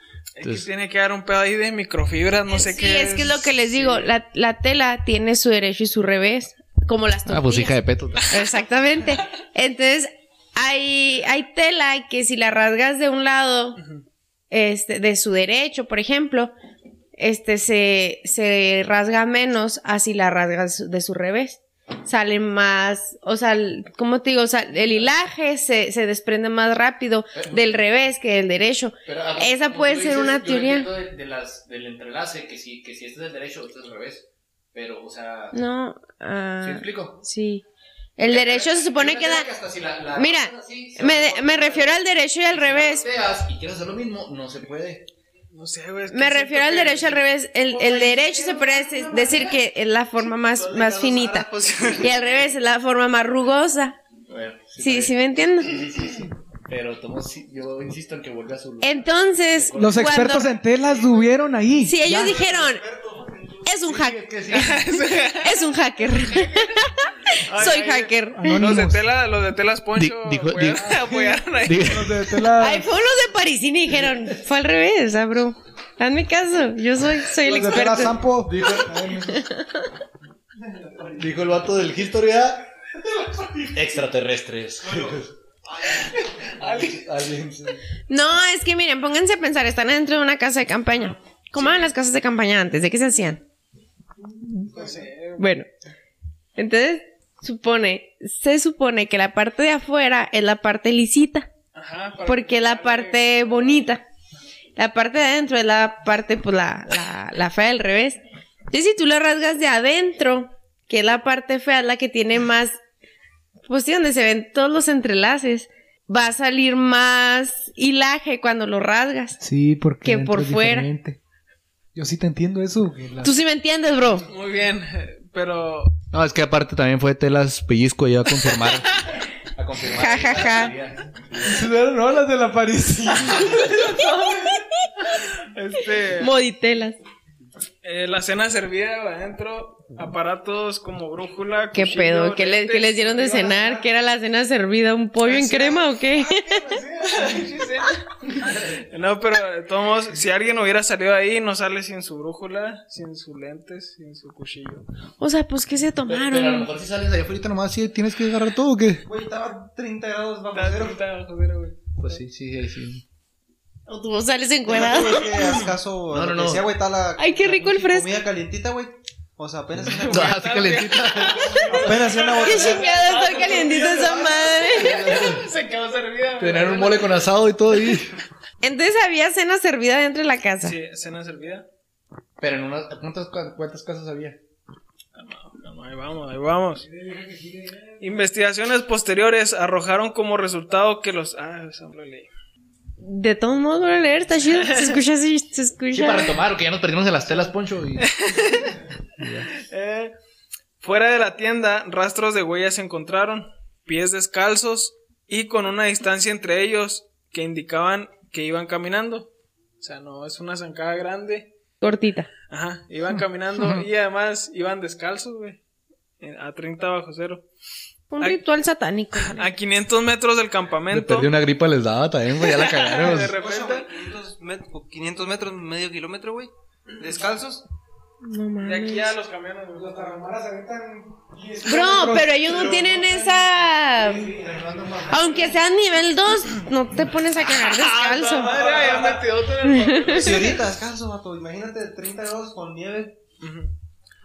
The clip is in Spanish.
Es Entonces- que tiene que dar un pedo ahí de microfibras, no sé sí, qué. es que es lo que les digo. La, la tela tiene su derecho y su revés. Como las tortillas. Ah, pues hija de peto. Exactamente. Entonces, hay, hay tela que si la rasgas de un lado, este, de su derecho, por ejemplo, este se, se rasga menos así la rasgas de su revés. Sale más, o sea, ¿cómo te digo? O sea, el hilaje se, se desprende más rápido del revés que del derecho. Esa puede ser una teoría. De, las, del entrelace, que si, que si este es el derecho, este es el revés. Pero, o sea, No, ah, explico? sí. El derecho se supone que da... Mira, me, me refiero al derecho y al revés. Y quieres hacer lo mismo, no se puede. No sé, güey. es que Me refiero al que- derecho al revés. El, el derecho se puede dec- decir que es la forma más, más finita. Y al revés es la forma más rugosa. Bueno, Sí, sí me entiendo. Sí, sí, sí. Pero tomo- sí, yo insisto en que vuelva a su lugar. Entonces, Los cuando- expertos en telas estuvieron ahí. Si ellos Ya. dijeron, es un hacker. es un hacker. Ay, Soy ay, hacker. Los de tela, los de telas Poncho Di- dijo- apoyaron, di- apoyaron ahí. Diga- Los de tela- Ay, fueron los de Parisini y dijeron, fue al revés, ah, bro. Hazme caso, yo soy, soy el los de tela. Sampo. Dijo el vato del Historia. Extraterrestres. Aliens. No, es que miren, pónganse a pensar, están dentro de una casa de campaña. ¿Cómo eran las casas de campaña antes? ¿De qué se hacían? Bueno, entonces supone, se supone que la parte de afuera es la parte lisita, Ajá, porque que es la parte bonita. La parte de adentro es la parte, pues la, la, la fea del revés. Entonces, si tú la rasgas de adentro, que es la parte fea, es la que tiene más, pues sí, donde se ven todos los entrelaces, va a salir más hilaje cuando lo rasgas. Sí, porque Que por fuera. diferente. Yo sí te entiendo eso. la- Tú sí me entiendes, bro. Muy bien, pero No, es que aparte también fue telas pellizco ya a confirmar. a confirmar. Ja, ja, ja. No, las de la París. este Moditelas. eh, la cena servida adentro aparatos como brújula. ¿Qué cuchillo, pedo? ¿Qué, le- qué les dieron de cenar? ¿Qué era la cena servida? ¿Un pollo en crema o qué? No, pero de todos modos, si alguien hubiera salido ahí, no sale sin su brújula, sin sus lentes, sin su cuchillo. O sea, pues, ¿qué se Pero, tomaron? pero a lo mejor si sales de allá afuera nomás, sí, tienes que agarrar todo o qué? Güey, estaba 30 grados bajo cero. está bajo cero, güey. Pues sí, sí, ahí sí. ¿O tú sales encuerado? No, a lo no, que no. Decía, güey, está la. Ay, qué rico el fresco. Comida calientita, güey. O sea, apenas una, No, así calentita. apenas una ¡Qué botella. chingada está calientita esa madre! Se quedó servida. Tener un mole con asado y todo ahí. Entonces había cena servida dentro de la casa. Sí, cena servida. Pero en unas. ¿Cuántas, cuántas casas había? Calma, ahí vamos, ahí vamos. Investigaciones posteriores arrojaron como resultado que los. Ah, eso no lo leí. De todos modos, voy a leer, está chido. Se escucha así, se Sí, para escucha. retomar, o que ya nos perdimos en las telas, Poncho. Y... Eh, fuera de la tienda, rastros de huellas se encontraron, pies descalzos y con una distancia entre ellos que indicaban que iban caminando. O sea, no es una zancada grande. Cortita. Ajá, iban caminando y además iban descalzos, güey. A 30 bajo cero. Un Ay. ritual satánico. A 500 metros del De campamento. perdí una gripa les daba también, güey, ya la cagaron. De repente, 500, met- 500 metros, medio kilómetro, güey. Descalzos. No de mames. aquí a los camiones. güey. Bro, pero ellos no tienen esa. Aunque sea nivel 2, no te pones a cagar descalzo. Madre, ya metidote en el papel. Si ahorita descalzo, vato. Imagínate 30 grados con nieve.